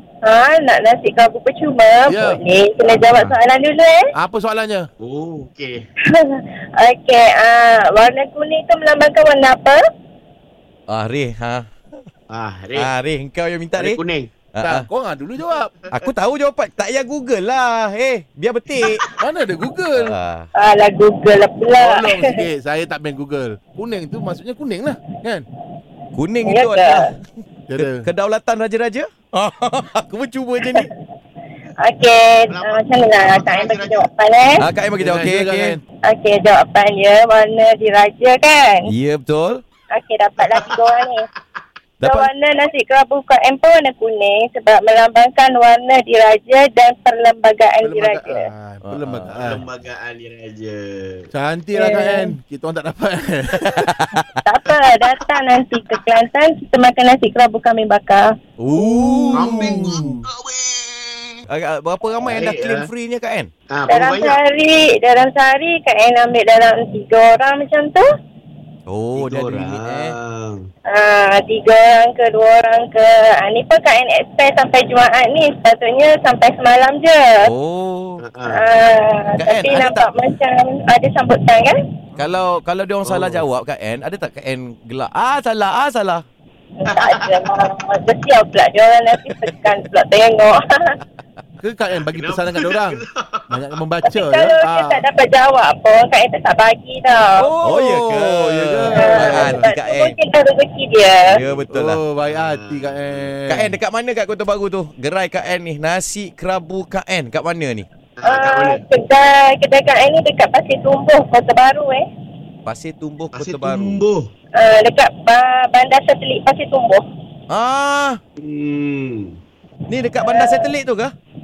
Ha, nak nasi kerabu percuma. Ya. Yeah. Boleh. Kena jawab soalan dulu eh. Apa soalannya? Oh, okey. Okey. Uh, warna kuning tu melambangkan warna apa? Ah, Reh. Ha. Ah, red. Ah, Reh, engkau yang minta Reh. kuning. Ah, ah. Tak, korang dulu jawab. Aku tahu jawapan. Tak payah Google lah. Eh, biar betik. Mana ada Google? ah. Alah, Google lah pula. Tolong sikit. Saya tak main Google. Kuning tu maksudnya kuning lah. Kan? Kuning Ya itu ke? adalah Jadi, ke- kedaulatan raja-raja. Aku pun cuba je ni. Okey. Uh, macam mana lah? Kak Ain bagi jawapan eh. Ah, Kak Im bagi jawab. Okey, okey. Okey, jawapan dia warna diraja kan? Ya, betul. Okey, dapatlah tiga orang ni. So, Dapat. warna nasi kerabu Kak Ain pun warna kuning sebab melambangkan warna diraja dan perlembagaan, diraja. Ah, Perlembagaan. Perlembagaan. Ah. Lembagaan diraja. Ah. Cantik lah Kak En. Kita orang tak dapat. Tak apa, datang nanti ke Kelantan kita makan nasi kerabu kami bakar. Ooh. Kambing Ah, berapa ramai yang dah Baik, claim ah. free-nya Kak Em? Ah, berapa Dalam banyak? sehari, dalam sehari Kak Ain ambil dalam tiga orang macam tu. Oh, dah ada limit eh. orang. Ah, tiga orang ke dua orang ke. Ah, ni pun Kak Ain expect sampai Jumaat ni. Sepatutnya sampai semalam je. Oh. Ah, ah. Ah, Kak tapi Ain, ada nampak tak- macam ada sambutan kan? Kalau kalau dia orang Oh. salah jawab Kak Em, ada tak Kak Em gelak? Ah, salah, ah, salah. tak ada lah. Bersiap pula dia orang nanti tekan pula tengok. Ke Kak En bagi pesanan kat orang. Banyak membaca tapi ya. kalau dia tak dapat jawab pun Kak Ain tetap bagi tau. Ah. Oh, ya ke? Ya ke? Ah, Sebab Kak tu Ain. mungkin dah rezeki dia. Ya, betul lah. Oh, baik hati Kak En. Kak En dekat mana kat Kota Baru tu? Gerai Kak En ni, nasi kerabu Kak En kat mana ni? Ah, kat mana? Ah, kedai kedai Kak Ain ni dekat Pasir Tumbuh, Kota Baru eh. Pasir Tumbuh Pasir Kota Baru. tumbuh. Uh, dekat uh, bandar satelit Pasir Tumbuh. Ah, Hmm. ni dekat bandar satelit tu ke?